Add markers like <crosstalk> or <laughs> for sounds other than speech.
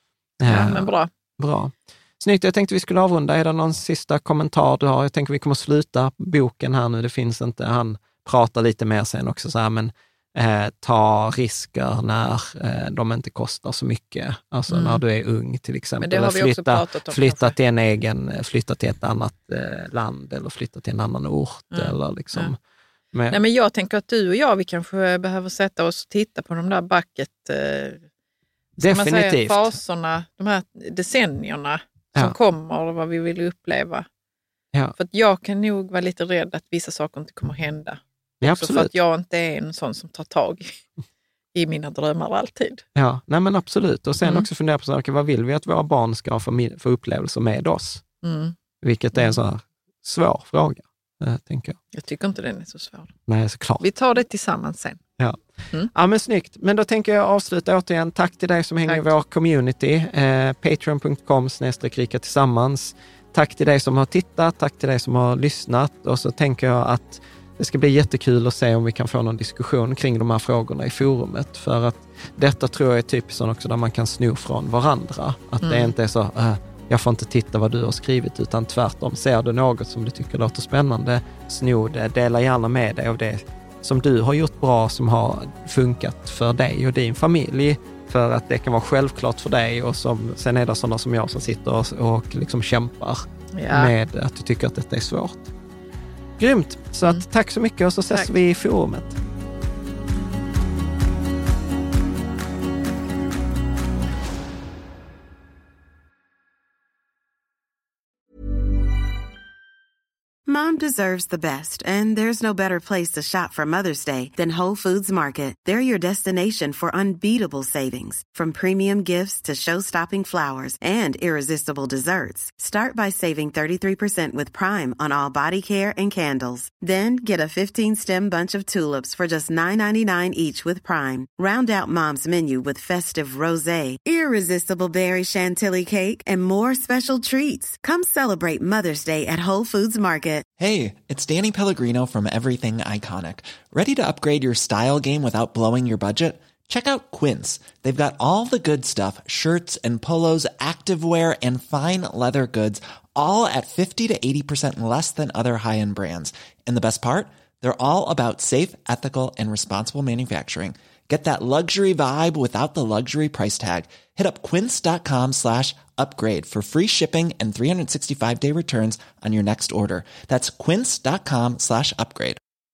Ja, men bra. Bra. Snyggt, jag tänkte vi skulle avrunda. Är det någon sista kommentar du har? Jag tänker vi kommer sluta boken här nu. Det finns inte, han pratar lite mer sen också, så här, men eh, ta risker när eh, de inte kostar så mycket. Alltså mm. när du är ung till exempel. Vi flytta. Flytta till en egen, flytta till ett annat eh, land eller flytta till en annan ort. Mm. Eller liksom, ja. Men... Nej, men jag tänker att du och jag, vi kanske behöver sätta oss och titta på de där bucket... Eh, Definitivt. Säga, faserna, de här decennierna som ja. kommer och vad vi vill uppleva. Ja. För jag kan nog vara lite rädd att vissa saker inte kommer hända. Ja, absolut. för att jag inte är en sån som tar tag <laughs> i mina drömmar alltid. Ja, nej men absolut. Och sen mm. också fundera på så vad vill vi att våra barn ska för, för upplevelser med oss? Mm. Vilket är en mm. så här svår fråga eh, tänker jag. Jag tycker inte den är så svår. Nej, såklart. Vi tar det tillsammans sen. Ja. Mm. ja, men snyggt. Men då tänker jag avsluta återigen. Tack till dig som hänger Tack. i vår community. Eh, Patreon.com rika tillsammans. Tack till dig som har tittat, tack till dig som har lyssnat och så tänker jag att det ska bli jättekul att se om vi kan få någon diskussion kring de här frågorna i forumet. För att detta tror jag är typiskt också där man kan sno från varandra. Att mm. det inte är så, äh, jag får inte titta vad du har skrivit, utan tvärtom. Ser du något som du tycker låter spännande, sno det, dela gärna med dig av det som du har gjort bra, som har funkat för dig och din familj. För att det kan vara självklart för dig och som, sen är det sådana som jag som sitter och, och liksom kämpar ja. med att du tycker att detta är svårt. Grymt! Så att, mm. tack så mycket och så ses tack. vi i forumet. Deserves the best, and there's no better place to shop for Mother's Day than Whole Foods Market. They're your destination for unbeatable savings, from premium gifts to show-stopping flowers and irresistible desserts. Start by saving 33% with Prime on all body care and candles. Then get a 15-stem bunch of tulips for just $9.99 each with Prime. Round out Mom's menu with festive rosé, irresistible berry chantilly cake, and more special treats. Come celebrate Mother's Day at Whole Foods Market. Hey, it's Danny Pellegrino from Everything Iconic. Ready to upgrade your style game without blowing your budget? Check out Quince. They've got all the good stuff shirts and polos, activewear, and fine leather goods, all at 50 to 80% less than other high end brands. And the best part? They're all about safe, ethical, and responsible manufacturing. Get that luxury vibe without the luxury price tag. Hit up quince.com slash upgrade for free shipping and 365 day returns on your next order. That's quince.com slash upgrade.